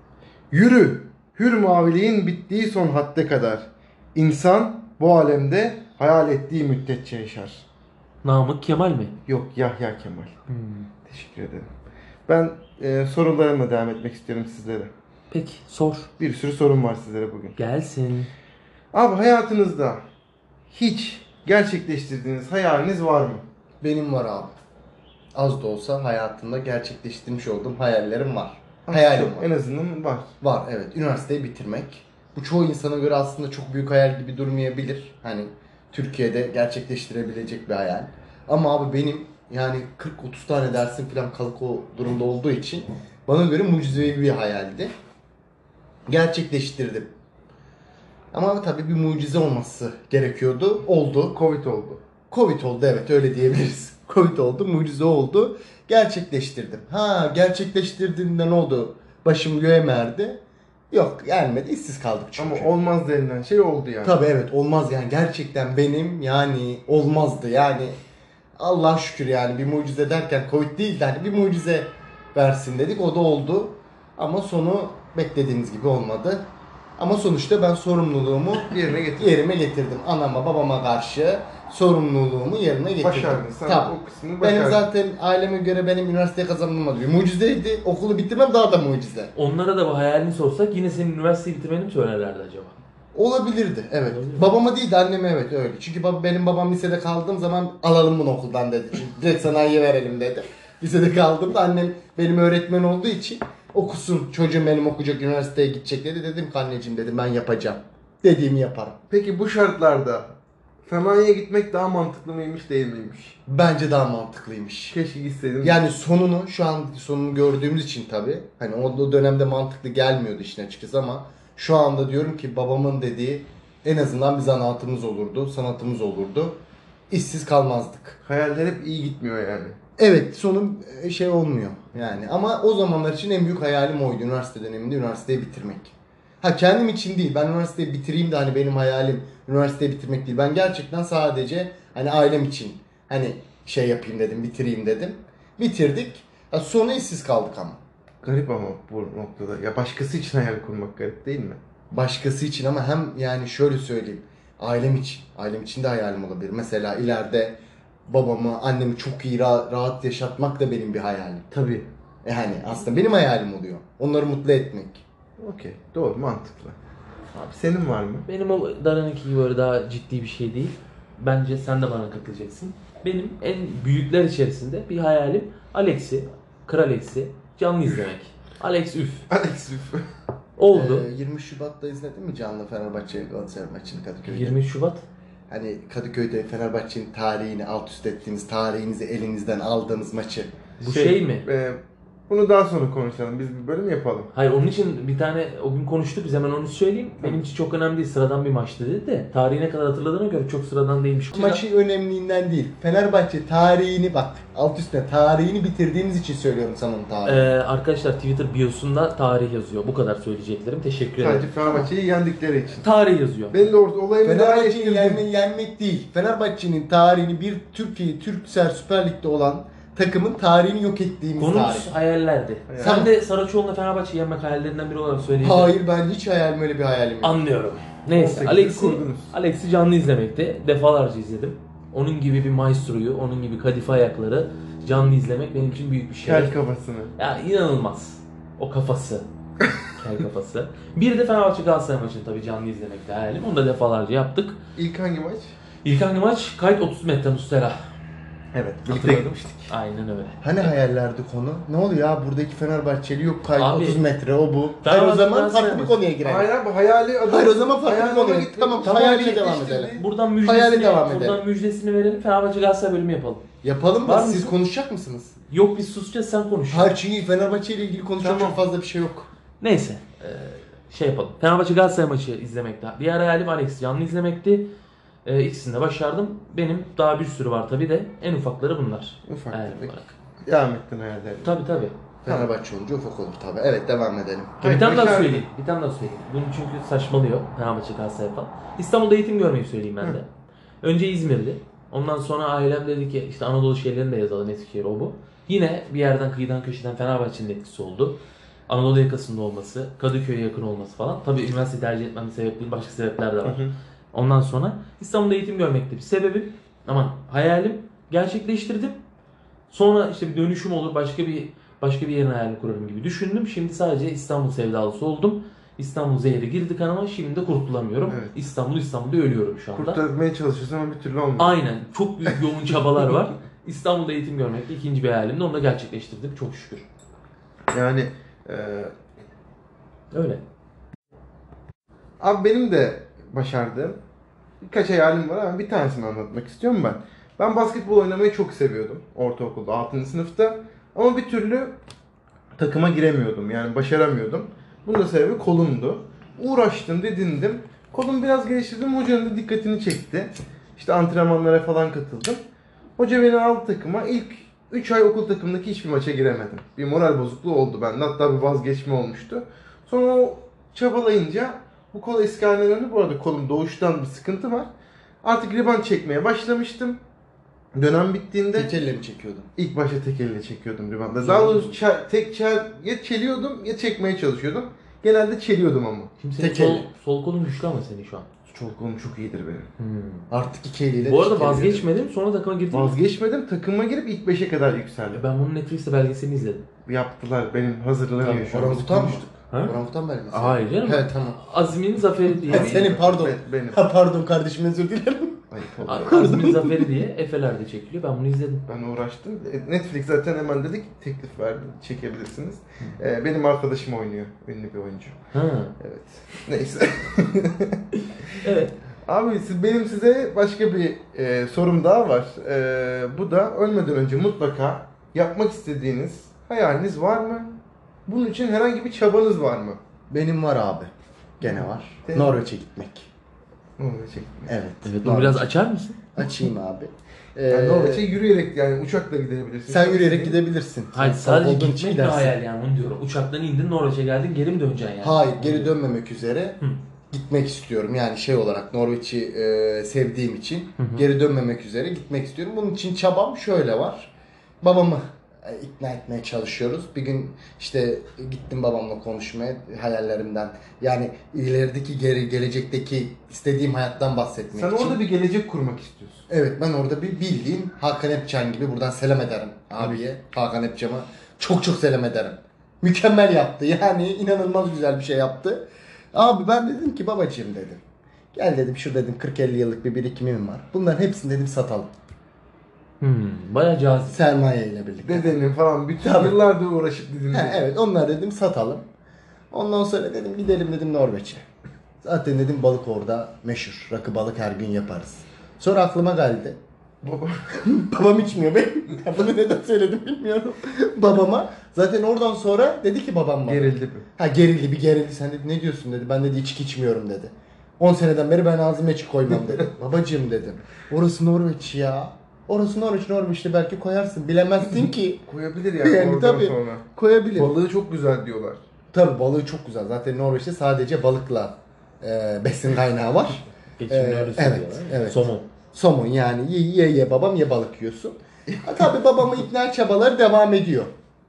Yürü, hür maviliğin bittiği son hadde kadar. İnsan bu alemde hayal ettiği müddetçe yaşar. Namık Kemal mi? Yok Yahya Kemal. Teşekkür ederim. Ben e, sorularımla devam etmek istiyorum sizlere. Peki sor. Bir sürü sorum var sizlere bugün. Gelsin. Abi hayatınızda hiç gerçekleştirdiğiniz hayaliniz var mı? Benim var abi. Az da olsa hayatımda gerçekleştirmiş olduğum hayallerim var. Hayalim En var. azından var. Var evet. Üniversiteyi bitirmek. Bu çoğu insana göre aslında çok büyük hayal gibi durmayabilir. Hani Türkiye'de gerçekleştirebilecek bir hayal. Ama abi benim yani 40-30 tane dersim falan kalık o durumda olduğu için bana göre mucizevi bir hayaldi. Gerçekleştirdim. Ama tabii bir mucize olması gerekiyordu. Oldu. Covid oldu. Covid oldu evet öyle diyebiliriz. Covid oldu, mucize oldu. Gerçekleştirdim. Ha gerçekleştirdiğimde ne oldu? Başım göğe mi erdi? Yok gelmedi. işsiz kaldık çünkü. Ama olmaz denilen şey oldu yani. Tabii evet olmaz yani gerçekten benim yani olmazdı yani. Allah şükür yani bir mucize derken Covid değil de hani bir mucize versin dedik o da oldu. Ama sonu beklediğimiz gibi olmadı. Ama sonuçta ben sorumluluğumu Yerine getirdim. yerime getirdim. Anama babama karşı sorumluluğumu yerine getirdim. Başardın. Sen Tabii. o kısmını başardın. Benim zaten aileme göre benim üniversiteye kazanılmadı. Bir mucizeydi. Okulu bitirmem daha da mucize. Onlara da bu hayalini sorsak yine senin üniversiteyi bitirmeni mi söylerlerdi acaba? Olabilirdi evet. Olabilir. Babama değil de anneme evet öyle. Çünkü bab- benim babam lisede kaldığım zaman alalım bunu okuldan dedi. Çünkü direkt sanayiye verelim dedi. Lisede kaldığımda annem benim öğretmen olduğu için okusun çocuğum benim okuyacak üniversiteye gidecek dedi. Dedim ki anneciğim dedim ben yapacağım. Dediğimi yaparım. Peki bu şartlarda sanayiye gitmek daha mantıklı mıymış değil miymiş? Bence daha mantıklıymış. Keşke gitseydim. Yani sonunu şu an sonunu gördüğümüz için tabi hani o o dönemde mantıklı gelmiyordu işin açıkçası ama şu anda diyorum ki babamın dediği en azından bir zanaatımız olurdu, sanatımız olurdu. İşsiz kalmazdık. Hayaller hep iyi gitmiyor yani. Evet sonu e, şey olmuyor yani ama o zamanlar için en büyük hayalim oydu üniversite döneminde üniversiteyi bitirmek. Ha kendim için değil ben üniversiteyi bitireyim de hani benim hayalim üniversiteyi bitirmek değil. Ben gerçekten sadece hani ailem için hani şey yapayım dedim bitireyim dedim. Bitirdik. Ha, sonu işsiz kaldık ama. Garip ama bu noktada. Ya başkası için hayal kurmak garip değil mi? başkası için ama hem yani şöyle söyleyeyim. Ailem için. Ailem için de hayalim olabilir. Mesela ileride babamı, annemi çok iyi ra- rahat yaşatmak da benim bir hayalim. Tabii. Yani E, hani aslında benim hayalim oluyor. Onları mutlu etmek. Okey. Doğru mantıklı. Abi senin var mı? Benim o Daran'ınki gibi böyle daha ciddi bir şey değil. Bence sen de bana katılacaksın. Benim en büyükler içerisinde bir hayalim Alex'i, Kralex'i canlı izlemek. Alex üf. Alex Üf. Oldu. Ee, 20 Şubat'ta izledin mi canlı Fenerbahçe Galatasaray maçını Kadıköy'de? 20 Şubat. Hani Kadıköy'de Fenerbahçe'nin tarihini alt üst ettiğiniz, tarihinizi elinizden aldığınız maçı. Bu şey, mi? e, bunu daha sonra konuşalım. Biz bir bölüm yapalım. Hayır onun için bir tane o gün konuştuk biz hemen onu söyleyeyim. Benim için çok önemli değil sıradan bir maçtı dedi de tarihine kadar hatırladığına göre çok sıradan değilmiş. Maçın önemliğinden değil. Fenerbahçe tarihini bak alt üstüne tarihini bitirdiğiniz için söylüyorum sana onu Ee, tarihini. arkadaşlar Twitter biosunda tarih yazıyor. Bu kadar söyleyeceklerim. Teşekkür ederim. Sadece Fenerbahçe'yi yendikleri için. Tarih yazıyor. Belli de orada olayı müdahale Fenerbahçe'yi ettirdim. yenme, yenmek değil. Fenerbahçe'nin tarihini bir Türkiye Türksel Süper Lig'de olan takımın tarihini yok ettiğimiz tarih. Konumuz hayallerdi. Hayal. Sen de Saraçoğlu'na Fenerbahçe yenmek hayallerinden biri olarak söyleyince Hayır ben hiç hayalim öyle bir hayalim yok. anlıyorum. Neyse 18'i Alex'i kurdunuz. Alex'i canlı izlemekte defalarca izledim. Onun gibi bir maestroyu, onun gibi kadife ayakları canlı izlemek benim için büyük bir şey. Kel kafasını. Ya inanılmaz. O kafası. Kel kafası. Bir de Fenerbahçe Galatasaray maçını tabii canlı izlemekte hayalim. Onu da defalarca yaptık. İlk hangi maç? İlk hangi maç? Kayıt 30 metre Mustera. Evet. Birlikte Hatırladım. gitmiştik. Aynen öyle. Hani hayallerdi konu? Ne oluyor ya buradaki Fenerbahçeli yok kaydı Abi- 30 metre o bu. Ben Hayır o az- zaman ben farklı bir sevmem. konuya girelim. Hayır abi hayali adam. Hayır, o zaman farklı Hayali bir konuya ona git. gitti. Tamam, hayaliyle devam gerçekleştirdi. edelim. Buradan müjdesini, Hayale devam buradan edelim. müjdesini verelim. Fenerbahçe Galatasaray bölümü yapalım. Yapalım Var da mı? siz konuşacak mısınız? Yok biz susacağız sen konuş. Hayır çünkü Fenerbahçe ile ilgili konuşacak Tamam. çok fazla bir şey yok. Neyse. eee, şey yapalım. Fenerbahçe Galatasaray maçı izlemekti. Diğer hayalim Alex canlı izlemekti. Eee ikisini de başardım. Benim daha bir sürü var tabii de. En ufakları bunlar. Ufak Hayalim tefek. olarak. Devam ettin hayallerine. Tabii tabii. Fenerbahçe olunca ufak olur tabii. Evet devam edelim. Hayır, bir tane daha Başar- söyleyeyim. Bir tane daha söyleyeyim. Bunu çünkü saçmalıyor Fenerbahçe Galatasaray falan. İstanbul'da eğitim görmeyi söyleyeyim ben de. Önce İzmir'de. Ondan sonra ailem dedi ki işte Anadolu şehirlerini de yazalım Eskişehir o bu. Yine bir yerden kıyıdan köşeden Fenerbahçe'nin etkisi oldu. Anadolu yakasında olması, Kadıköy'e yakın olması falan. Tabii üniversite tercih etmemin sebepleri başka sebepler de var. Hı hı. Ondan sonra İstanbul'da eğitim görmekti bir sebebim. Aman hayalim gerçekleştirdim. Sonra işte bir dönüşüm olur başka bir başka bir yerin hayalini kurarım gibi düşündüm. Şimdi sadece İstanbul sevdalısı oldum. İstanbul zehri girdi kanıma şimdi de kurtulamıyorum. Evet. İstanbul İstanbul'da ölüyorum şu anda. Kurtarmaya çalışıyorsun ama bir türlü olmuyor. Aynen çok büyük yoğun çabalar var. İstanbul'da eğitim görmekte ikinci bir hayalimdi. Onu da gerçekleştirdim çok şükür. Yani e, Öyle. Abi benim de başardığım birkaç hayalim var ama bir tanesini anlatmak istiyorum ben. Ben basketbol oynamayı çok seviyordum ortaokulda 6. sınıfta ama bir türlü takıma giremiyordum yani başaramıyordum. Bunun da sebebi kolumdu. Uğraştım didindim. Kolum biraz geliştirdim hocanın da dikkatini çekti. İşte antrenmanlara falan katıldım. Hoca beni aldı takıma ilk 3 ay okul takımındaki hiçbir maça giremedim. Bir moral bozukluğu oldu bende hatta bir vazgeçme olmuştu. Sonra o çabalayınca bu kol eski haline döndü. Bu arada kolum doğuştan bir sıkıntı var. Artık riban çekmeye başlamıştım. Dönem bittiğinde Tek elle mi çekiyordun? ilk başta tek elle çekiyordum ribanda. Daha doğrusu çel- tek çel ya çeliyordum ya çekmeye çalışıyordum. Genelde çeliyordum ama. Şimdi senin Tek sol, elle. sol kolun güçlü ama senin şu an. Çok kolum çok iyidir benim. Artık iki eliyle Bu arada çekebiliyordun. vazgeçmedim sonra takıma girdim. Vazgeçmedim. Takıma girip ilk 5'e kadar yükseldim. Ben bunun Netflix'te belgeselini izledim. Yaptılar. Benim hazırlanıyor Tabii, şu an. Orangutan mı? Konuştuk. Ha? Orangutan belgesi. Hayır canım. Evet tamam. Azmin Zaferi diye. Ha, senin pardon. Evet, benim. Ha, pardon kardeşim özür dilerim. Ayıp oldu. Azmin Zaferi diye Efeler'de çekiliyor. Ben bunu izledim. Ben uğraştım. E, Netflix zaten hemen dedik teklif verdi. Çekebilirsiniz. Ee, benim arkadaşım oynuyor. Ünlü bir oyuncu. Ha. Evet. Neyse. Evet. Abi siz, benim size başka bir e, sorum daha var. E, bu da ölmeden önce mutlaka yapmak istediğiniz hayaliniz var mı? Bunun için herhangi bir çabanız var mı? Benim var abi. Gene var. Senin- Norveç'e gitmek. Norveç'e gitmek. Evet. Evet bunu Norveç. biraz açar mısın? açayım abi. Yani Ee, Norveç'e E, şey, yürüyerek yani uçakla gidebilirsin. sen yürüyerek gidebilirsin. Hayır Sen sadece olduğun gitmek için de gidersin. hayal yani onu diyorum. Uçaktan indin Norveç'e geldin geri mi döneceksin yani? Hayır geri dönmemek üzere Hı. gitmek istiyorum. Yani şey olarak Norveç'i e, sevdiğim için hı. geri dönmemek üzere gitmek istiyorum. Bunun için çabam şöyle var. Babamı e, ikna etmeye çalışıyoruz. Bir gün işte gittim babamla konuşmaya hayallerimden. Yani ilerideki geri gelecekteki istediğim hayattan bahsetmek Sen için. orada bir gelecek kurmak istiyorsun. Evet ben orada bir bildiğin Hakan Epcan gibi buradan selam ederim abiye. Hakan Epcan'a çok çok selam ederim. Mükemmel yaptı yani inanılmaz güzel bir şey yaptı. Abi ben dedim ki babacığım dedim. Gel dedim şu dedim 40-50 yıllık bir birikimim var. Bunların hepsini dedim satalım. Hmm, bayağı cazip. Sermaye ile birlikte. Dedenin falan bütün Tabii. yıllardır uğraşıp dediğin. Ha, evet onlar dedim satalım. Ondan sonra dedim gidelim dedim Norveç'e. Zaten dedim balık orada meşhur. Rakı balık her gün yaparız. Sonra aklıma geldi. Baba, Babam içmiyor be. Ya Bunu neden söyledim bilmiyorum. Babama. Zaten oradan sonra dedi ki babam bana. gerildi bir. Ha gerildi bir gerildi. Sen dedi ne diyorsun dedi. Ben dedi içki içmiyorum dedi. 10 seneden beri ben ağzıma içki koymam dedi. Babacığım dedim. Orası Norveç ya. Orası Norveç Norveç'te belki koyarsın. Bilemezsin ki. Koyabilir yani, yani oradan tabii sonra. koyabilir. Balığı çok güzel diyorlar. tabii balığı çok güzel. Zaten Norveç'te sadece balıkla e, besin kaynağı var. Geçimde Ee, öyle evet, söylüyorlar. evet. Somon. Somon yani ye ye, ye babam ye balık yiyorsun. Ha, tabii babamın ikna çabaları devam ediyor.